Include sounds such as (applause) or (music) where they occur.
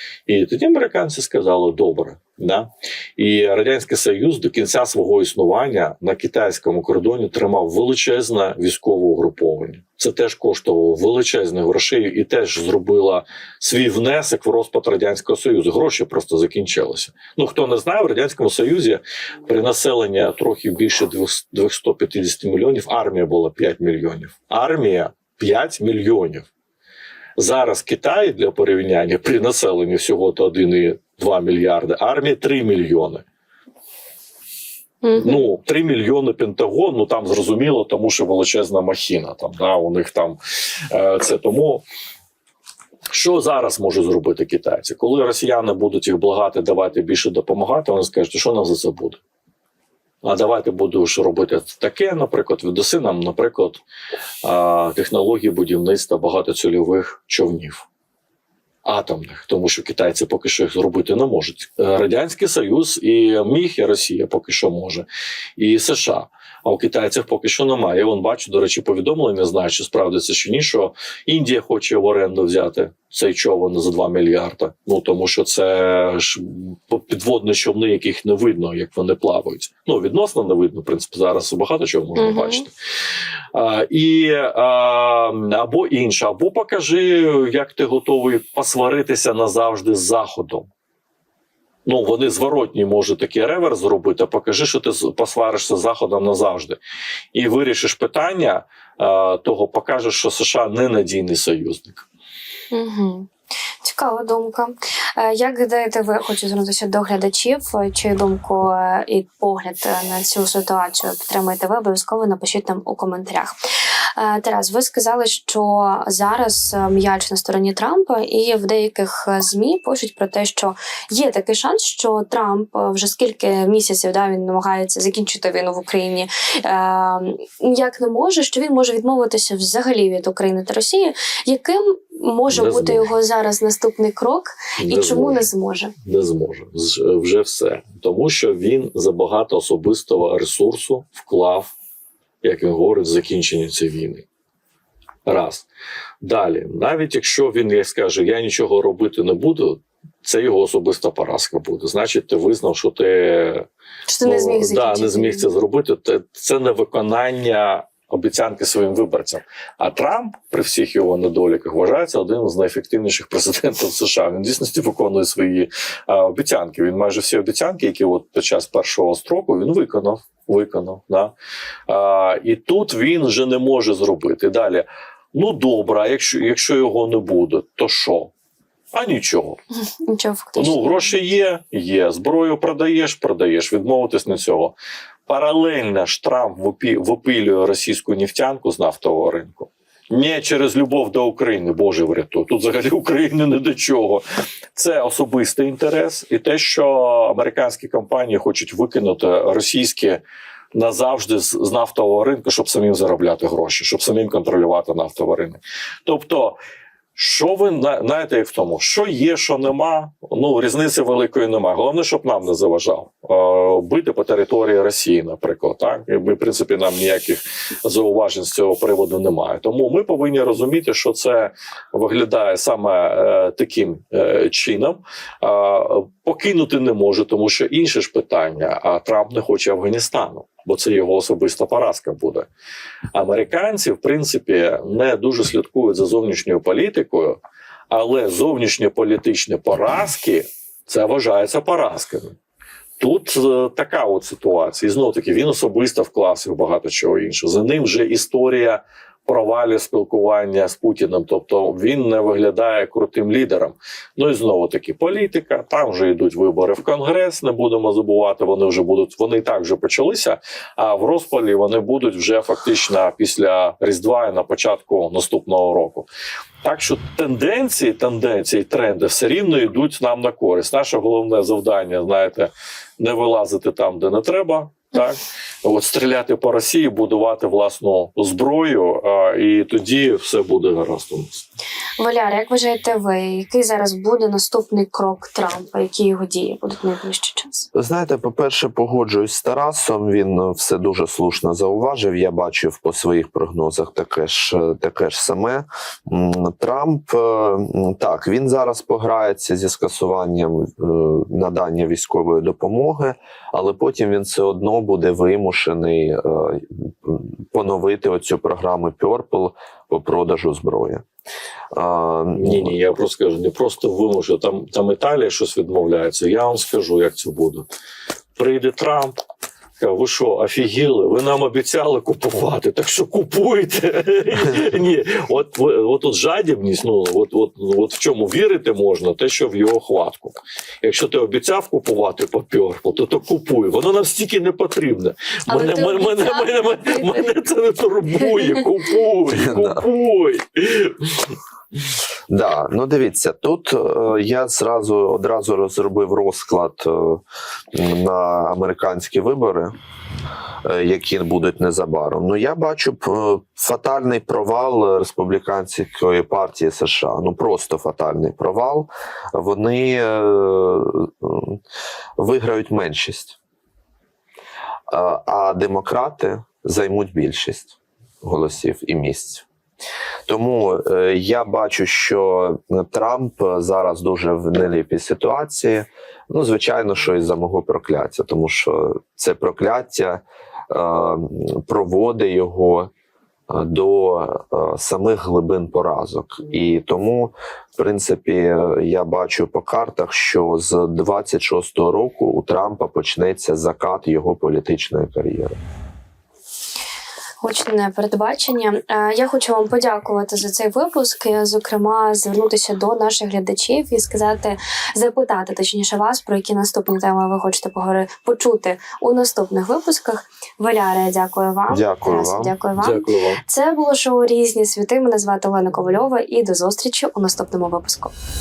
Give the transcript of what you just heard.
І тоді американці сказали: добре. Да? І радянський союз до кінця свого існування на китайському кордоні тримав величезне військове угруповання. Це теж коштувало величезних грошей і теж зробила свій внесок в розпад радянського союзу. Гроші просто закінчилися. Ну хто не знає, в радянському союзі при населенні трохи більше 200 250 мільйонів. Армія була 5 мільйонів. Армія 5 мільйонів. Зараз Китай для порівняння при населенні всього то 1,2 мільярди, армія 3 мільйони. Мгм. Ну, 3 мільйони Пентагон, ну там зрозуміло, тому що величезна махіна. Там, да, у них там е, це тому. Що зараз можуть зробити китайці? Коли росіяни будуть їх благати, давати більше допомагати, вони скажуть, що нам за це буде. А давайте будеш робити таке, наприклад, віддаси нам, наприклад, технології будівництва багатоцільових човнів атомних, тому що китайці поки що їх зробити не можуть. Е, Радянський Союз і міг, і Росія поки що може, і США. А у китайців поки що немає. Я вон бачу, до речі, повідомлення, не знаю, чи справдиться чи ні, що Індія хоче в оренду взяти Цей човен за 2 мільярда. Ну тому що це ж підводні човни, яких не видно, як вони плавають. Ну відносно не видно. В принципі, зараз багато чого можна Мгм. бачити. А, і а, або інше, або покажи, як ти готовий посваритися назавжди з заходом. Ну, вони зворотні можуть такий ревер зробити. Покажи, що ти посваришся заходом назавжди, і вирішиш питання а, того, покажеш, що США ненадійний союзник. Угу. Цікава думка. Е, Як гадаєте, ви хочу звернутися до глядачів, е, чию думку е, і погляд е, на цю ситуацію підтримуєте ви, обов'язково напишіть нам у коментарях. Е, Тарас, ви сказали, що зараз е, м'яч на стороні Трампа, і в деяких е, змі пишуть про те, що є такий шанс, що Трамп вже скільки місяців да, він намагається закінчити війну в Україні. Е, Як не може, що він може відмовитися взагалі від України та Росії, яким може Не бути зможе. його зараз наступний крок, і Не чому зможе. не зможе? не зможе вже все, тому що він забагато особистого ресурсу вклав, як він говорить, закінчення цієї війни. Раз. Далі, навіть якщо він як скаже, я нічого робити не буду, це його особиста поразка буде. Значить, ти визнав, що ти Що ти не зміг да, не зміг це зробити. Це, не виконання обіцянки своїм виборцям. А Трамп, при всіх його недоліках, вважається одним з найефективніших президентів США. Він дійсності виконує свої а, обіцянки. Він майже всі обіцянки, які от під час першого строку він виконав. Виконав. Да? А, і тут він вже не може зробити. Далі. Ну добре, а якщо, якщо його не буде, то що? А нічого. (laughs) Нічого фактично. Ну, гроші є, є. Зброю продаєш, продаєш. Відмовитись на цього. Паралельно ж Трамп випі- російську нефтянку з нафтового ринку. Не через любов до України, Боже врятуй. Тут взагалі України не до чого. Це особистий інтерес, і те, що американські компанії хочуть викинути російські назавжди з, з нафтового ринку, щоб самим заробляти гроші, щоб самим контролювати нафтовий ринок. Тобто, що ви на- знаєте, як в тому, що є, що нема, ну різниці великої немає. Головне, щоб нам не заважав бити по території Росії, наприклад. Так і в принципі, нам ніяких зауважень з цього приводу немає. Тому ми повинні розуміти, що це виглядає саме е, таким е, чином. Покинути не може, тому що інше ж питання. А Трамп не хоче Афганістану, бо це його особиста поразка буде. Американці, в принципі, не дуже слідкують за зовнішньою політикою, але зовнішньополітичні поразки це вважається поразками. Тут е, така от ситуація. І знову таки він особисто вклався в багато чого іншого. За ним вже історія провалів спілкування з Путіним. Тобто він не виглядає крутим лідером. Ну і знову таки політика. Там вже йдуть вибори в Конгрес. Не будемо забувати. Вони вже будуть. Вони так вже почалися. А в розпалі вони будуть вже фактично після Різдва і на початку наступного року. Так що тенденції, тенденції, тренди все рівно йдуть нам на користь. Наше головне завдання, знаєте, не вилазити там, де не треба. Так, от стріляти по Росії, будувати власну зброю, і тоді все буде гаразд у нас. Валяр, як вважаєте ви, який зараз буде наступний крок Трампа? Які його дії будуть в найближчий час? Знаєте, по-перше, погоджуюсь з Тарасом. Він все дуже слушно зауважив. Я бачив по своїх прогнозах таке ж таке ж саме. Трамп е, так він зараз пограється зі скасуванням е, надання військової допомоги, але потім він все одно буде вимушений е, поновити оцю програму Purple по продажу зброї. А, Ні, ні, я просто скажу, не просто вимушу. Там, там Італія щось відмовляється. Я вам скажу, як це буде. Прийде Трамп. Каже, Ви що, офігіли? Ви нам обіцяли купувати, так що купуйте. (laughs) Ні, от, от тут жадібність, ну от, от, от в чому вірити можна, те, що в його хватку. Якщо ти обіцяв купувати папірку, то, то купуй. Воно нам стільки не потрібне. Мене, мене, мене, мене, мене, мене це не турбує. Купуй, (laughs) купуй. Да, ну дивіться, тут е, я зразу одразу розробив розклад е, на американські вибори, е, які будуть незабаром. Ну я бачу фатальний провал республіканської партії США. Ну просто фатальний провал. Вони виграють меншість, а демократи займуть більшість голосів і місць. Тому е, я бачу, що Трамп зараз дуже в неліпій ситуації. Ну, звичайно, що із-за мого прокляття, тому що це прокляття е, проводить його е, до самих глибин поразок. І тому, в принципі, я бачу по картах, що з 26-го року у Трампа почнеться закат його політичної кар'єри. Гучне передбачення. Е, Я хочу вам подякувати за цей випуск. Зокрема, звернутися до наших глядачів і сказати, запитати точніше вас, про які наступні теми ви хочете поговори- почути у наступних випусках. Валяре, дякую вам. Дякую вам. Дякую вам. Дякую вам. Це було шоу Різні світи. Мене звати Олена Ковальова. І до зустрічі у наступному випуску.